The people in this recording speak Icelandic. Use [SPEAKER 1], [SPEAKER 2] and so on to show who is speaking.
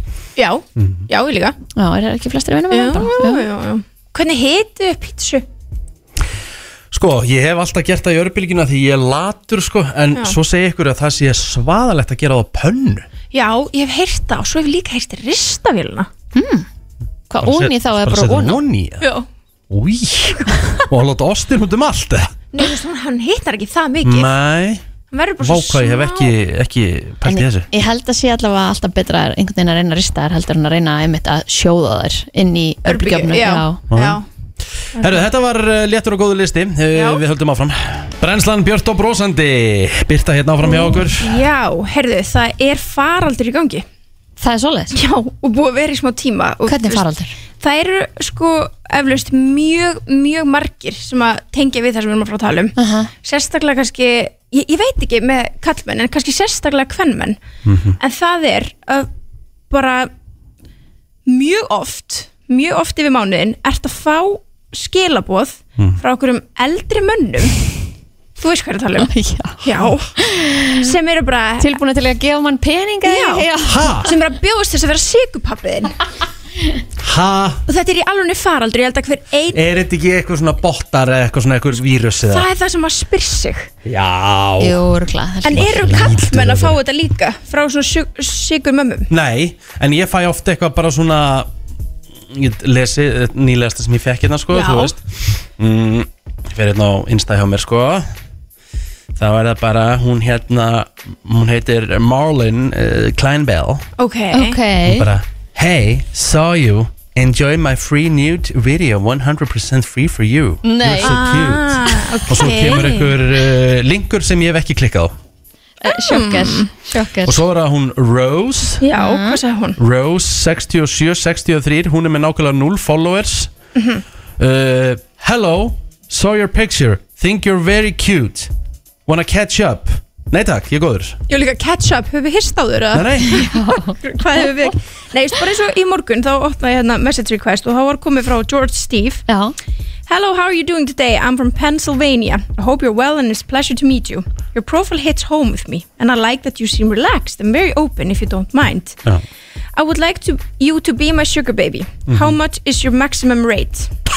[SPEAKER 1] Já,
[SPEAKER 2] Mhm.
[SPEAKER 1] já, ég líka
[SPEAKER 2] Já, er það ekki flestir að vinna með
[SPEAKER 1] já,
[SPEAKER 2] það
[SPEAKER 1] já, já, já. Hvernig hitu pítsu?
[SPEAKER 3] Sko, ég hef alltaf gert það í örbylgina því ég er latur sko En svo segi ykkur að það sé svaðalegt að gera það á pönnu
[SPEAKER 1] Já, ég hef heyrt það og svo hef ég líka heyrt ristavélina
[SPEAKER 2] Hmm. Hvað ón í þá er bara ón
[SPEAKER 3] onni
[SPEAKER 1] Já
[SPEAKER 3] Új, og að láta ostin út um allt eða?
[SPEAKER 1] Nei, þú veist, hún- hann hittar ekki það mikið
[SPEAKER 3] Nei,
[SPEAKER 1] Hann verður bara svo
[SPEAKER 3] vákvað, ég hef
[SPEAKER 1] smá-
[SPEAKER 3] ekki, ekki pælt í þessu
[SPEAKER 2] Ég held að sé allavega alltaf betra er einhvern veginn að reyna að rista þær heldur en að reyna einmitt að sjóða þær inn í örbygjöfnum
[SPEAKER 1] Já, já.
[SPEAKER 3] Herru, þetta var eh, léttur og góður listi, Eh,
[SPEAKER 1] Já.
[SPEAKER 3] við höldum áfram Brennslan Björt og Brósandi, Byrta hérna áfram hjá okkur
[SPEAKER 1] já, herðu, það er faraldur í gangi
[SPEAKER 2] Það er svoleiðis
[SPEAKER 1] Já, og búið að vera í smá tíma og, þú
[SPEAKER 2] Hvernig
[SPEAKER 1] veist,
[SPEAKER 2] faraldur?
[SPEAKER 1] Það eru sko eflaust mjög, mjög margir sem að tengja við það sem við erum að frá að tala um
[SPEAKER 2] Aha.
[SPEAKER 1] sérstaklega kannski ég, ég veit ekki með kallmenn en kannski sérstaklega kvennmenn en það er að bara mjög oft mjög oft yfir mánuðin ert að fá skilaboð frá okkur um eldri mönnum þú veist hvað ég er að tala um
[SPEAKER 2] Já.
[SPEAKER 1] já, sem eru bara
[SPEAKER 2] Tilbúin til að gefa mann peninga
[SPEAKER 1] Já.
[SPEAKER 3] Ha,
[SPEAKER 1] sem eru að bjóðast þess að vera sigupappiðin
[SPEAKER 3] ha,
[SPEAKER 1] og þetta er í alveg faraldri, ég held að hver einn
[SPEAKER 3] er þetta ekki eitthvað svona bottar eða eitthvað svona eitthvað vírus eða?
[SPEAKER 1] það er það sem að spyr sig
[SPEAKER 3] Já
[SPEAKER 2] Jú, örgla
[SPEAKER 1] en eru kallmenn að fá þetta líka frá svona sigur mömmum
[SPEAKER 3] Nei, en ég fæ ofta eitthvað bara svona Ég lesi eh, nýlegasta sem ég fekk hérna sko,
[SPEAKER 1] Já.
[SPEAKER 3] þú veist mm, Ég fer hérna á Insta hjá mér sko Þá er það bara, hún hérna Hún heitir Marlin uh, Kleinbell
[SPEAKER 1] ok,
[SPEAKER 2] Ok,
[SPEAKER 3] Bara, hey, saw you Enjoy my free nude video 100% free for you
[SPEAKER 2] Nei.
[SPEAKER 3] You're so cute
[SPEAKER 1] Ah,
[SPEAKER 3] Og svo kemur einhver uh, linkur sem ég hef ekki klikkað á
[SPEAKER 2] Eh, sjokkar Sjokkar
[SPEAKER 3] Og svo er það hún Rose
[SPEAKER 1] Hmm. já, hvað sagði hún?
[SPEAKER 3] Rose 6763 hún er með nákvæmlega 0 followers
[SPEAKER 1] Mhm.
[SPEAKER 3] uh, Hello saw your picture, think you're very cute wanna catch up Nei takk, ég er góður
[SPEAKER 1] Jú líka ketchup, höfum við hist á þurra?
[SPEAKER 3] Nei, nei,
[SPEAKER 1] Hvað hefur við? Nei, just bara eins og í morgun þá opnaði ég hérna message request og þá var komið frá George Steve
[SPEAKER 2] Já,
[SPEAKER 1] Hello, how are you doing today? I'm from Pennsylvania. I hope you're well and it's a pleasure to meet you. Your profile hits home with me and I like that you seem relaxed and very open if you don't mind.
[SPEAKER 3] Já.
[SPEAKER 1] I would like to, you to be my sugar baby. How much is your maximum rate?